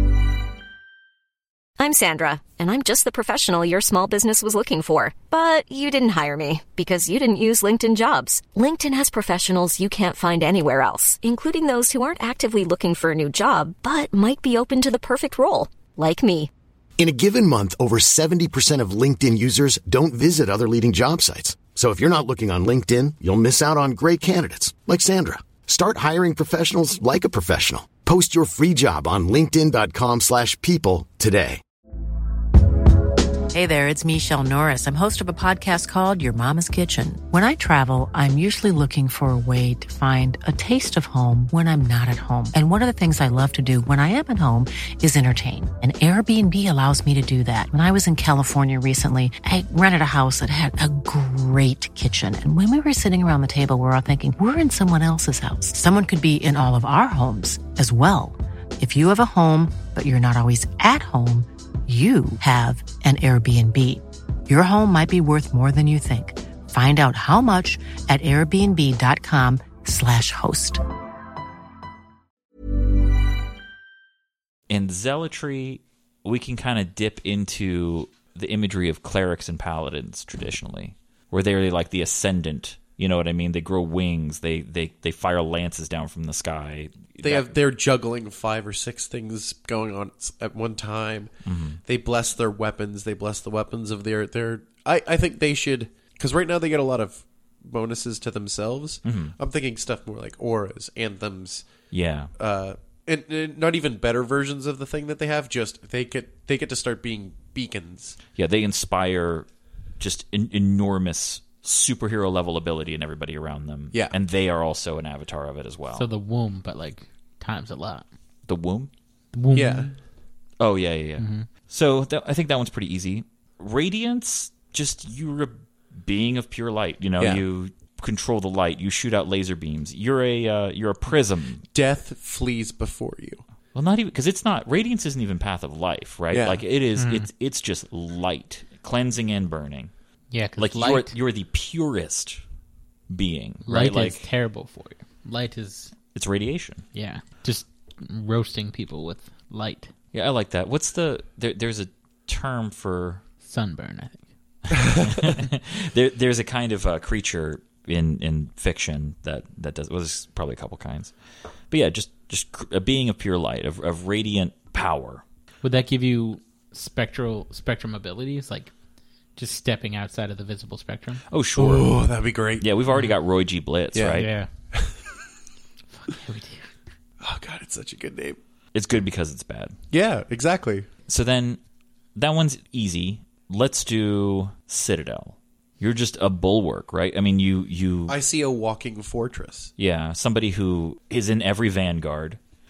I'm Sandra, and I'm just the professional your small business was looking for. But you didn't hire me because you didn't use LinkedIn jobs. LinkedIn has professionals you can't find anywhere else, including those who aren't actively looking for a new job but might be open to the perfect role, like me. In a given month, over 70% of LinkedIn users don't visit other leading job sites. So if you're not looking on LinkedIn, you'll miss out on great candidates like Sandra. Start hiring professionals like a professional. Post your free job on linkedin.com/people slash people today. Hey there, it's Michelle Norris. I'm host of a podcast called Your Mama's Kitchen. When I travel, I'm usually looking for a way to find a taste of home when I'm not at home. And one of the things I love to do when I am at home is entertain. And Airbnb allows me to do that. When I was in California recently, I rented a house that had a great kitchen. And when we were sitting around the table, we're all thinking, we're in someone else's house. Someone could be in all of our homes as well. If you have a home, but you're not always at home, you have an Airbnb. Your home might be worth more than you think. Find out how much at airbnb.com/slash host. in zealotry, we can kind of dip into the imagery of clerics and paladins traditionally, where they're like the ascendant. You know what I mean? They grow wings. They they they fire lances down from the sky. They have they're juggling five or six things going on s- at one time. They bless their weapons. They bless the weapons of their their. I I think they should because right now they get a lot of bonuses to themselves. I'm thinking stuff more like auras, anthems, yeah. uh, and, and not even better versions of the thing that they have. Just they get they get to start being beacons. yeah, they inspire just en- enormous superhero level ability in everybody around them. Yeah. and they are also an avatar of it as well. So the womb, but like times a lot. the womb. The womb. Yeah, Oh yeah, yeah. yeah. Mm-hmm. So that, I think that one's pretty easy. Radiance, just you're a being of pure light. You know, Yeah. you control the light. You shoot out laser beams. You're a uh, you're a prism. death flees before you. Well, not even because it's not radiance isn't even path of life, right? Yeah. Like it is. Mm-hmm. It's it's just light, cleansing and burning. Yeah, 'cause Like light, you're you're the purest being, light right? is Like terrible for you. Light is, it's radiation. yeah, just roasting people with light. Yeah, I like that. What's the there, there's a term for Sunburn, I think. There, there's a kind of uh, creature in in fiction that that does well, there's probably a couple kinds, but yeah, just just cr- a being of pure light of of radiant power. Would that give you spectral spectrum abilities? Like just stepping outside of the visible spectrum. Oh, sure. Oh, that'd be great. Yeah, we've already got Roy G. Blitz, Yeah. right? Yeah. Oh God, it's such a good name. It's good because it's bad. Yeah, exactly. So then that one's easy. Let's do Citadel. You're just a bulwark, right? I mean, you you I see a walking fortress. yeah, somebody who is in every vanguard.